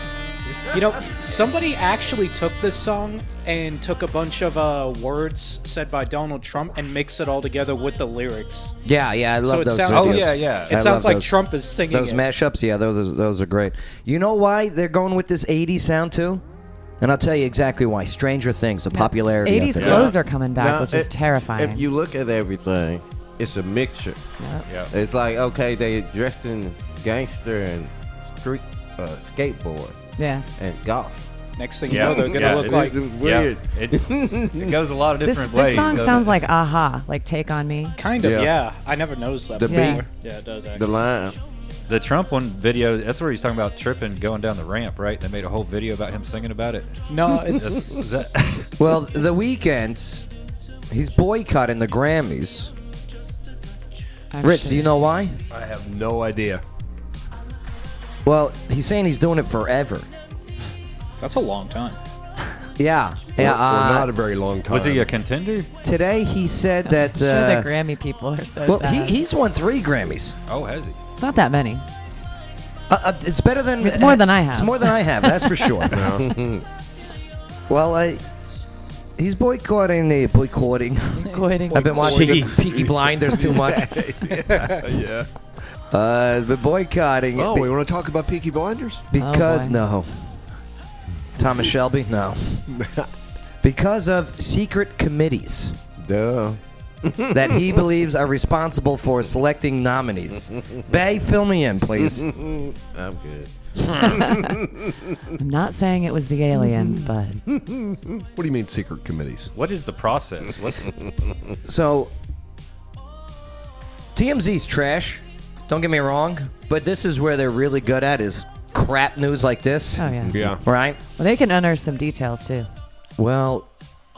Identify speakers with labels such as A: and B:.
A: You know, somebody actually took this song and took a bunch of uh, words said by Donald Trump and mixed it all together with the lyrics.
B: Yeah, yeah, I love
A: so it
B: those.
A: Sounds,
C: Oh,
A: oh,
B: videos.
A: It
B: I
A: sounds
B: love
A: like
B: those-
A: Trump is singing
B: those
A: it.
B: mashups. Yeah, those those are great. You know why they're going with this '80s sound too? And I'll tell you exactly why. Stranger Things, the popularity. of
D: 80s
B: it.
D: clothes are coming back,
E: Now,
D: which is
E: if-
D: terrifying.
E: If you look at everything, it's a mixture.
D: Yeah.
E: It's like okay, they dressed in gangster and street uh, skateboard.
D: Yeah.
E: And golf.
A: Next thing you know, they're gonna look
E: it's
A: like-
E: weird.
F: Yeah. It, it goes a lot of
D: This,
F: different ways.
D: this song
F: doesn't
D: sounds
F: it?
D: like Aha, like Take on Me.
A: Kind of,
F: Yeah.
A: yeah. I never noticed that
F: The
A: before.
F: beat.
A: Yeah, it does
E: The line.
F: The Trump one video. That's where he's talking about tripping, going down the ramp, right? They made a whole video about him singing about it.
A: No,
F: That's-
A: it's
F: is that-
B: well, the weekend, he's boycotting the Grammys. Rich, do you know why?
C: I have no idea.
B: Well, he's saying he's doing it forever.
G: That's a long time.
B: Yeah, yeah.
C: Or- or
B: uh,
C: not a very long time.
F: Was he a contender?
B: Today he said that.
D: sure
B: uh,
D: the Grammy people are so
B: well,
D: sad.
B: he, he's won three Grammys.
F: Oh, has he?
D: it's not that many.
B: Uh, uh, it's better than.
D: It's more than I have.
B: It's more than I have. That's for sure. well, I. He's boycotting the boycotting.
D: Boycotting.
B: I've been watching the
D: Boycotting.
B: Peaky Blinders too much.
C: yeah. yeah.
B: Uh, the boycotting.
C: Oh,
B: be-
C: we want to talk about Peaky Blinders?
D: Oh,
B: because no. Thomas Shelby, no. because of secret committees.
E: Duh.
B: that he believes are responsible for selecting nominees. Bay, fill me in, please.
E: I'm good.
D: I'm not saying it was the aliens, but
C: what do you mean secret committees?
F: What is the process? What's
B: So, TMZ's trash. Don't get me wrong, but this is where they're really good at is crap news like this.
D: Oh, yeah. Yeah.
B: Right.
D: well, they can unearth some details too.
B: Well,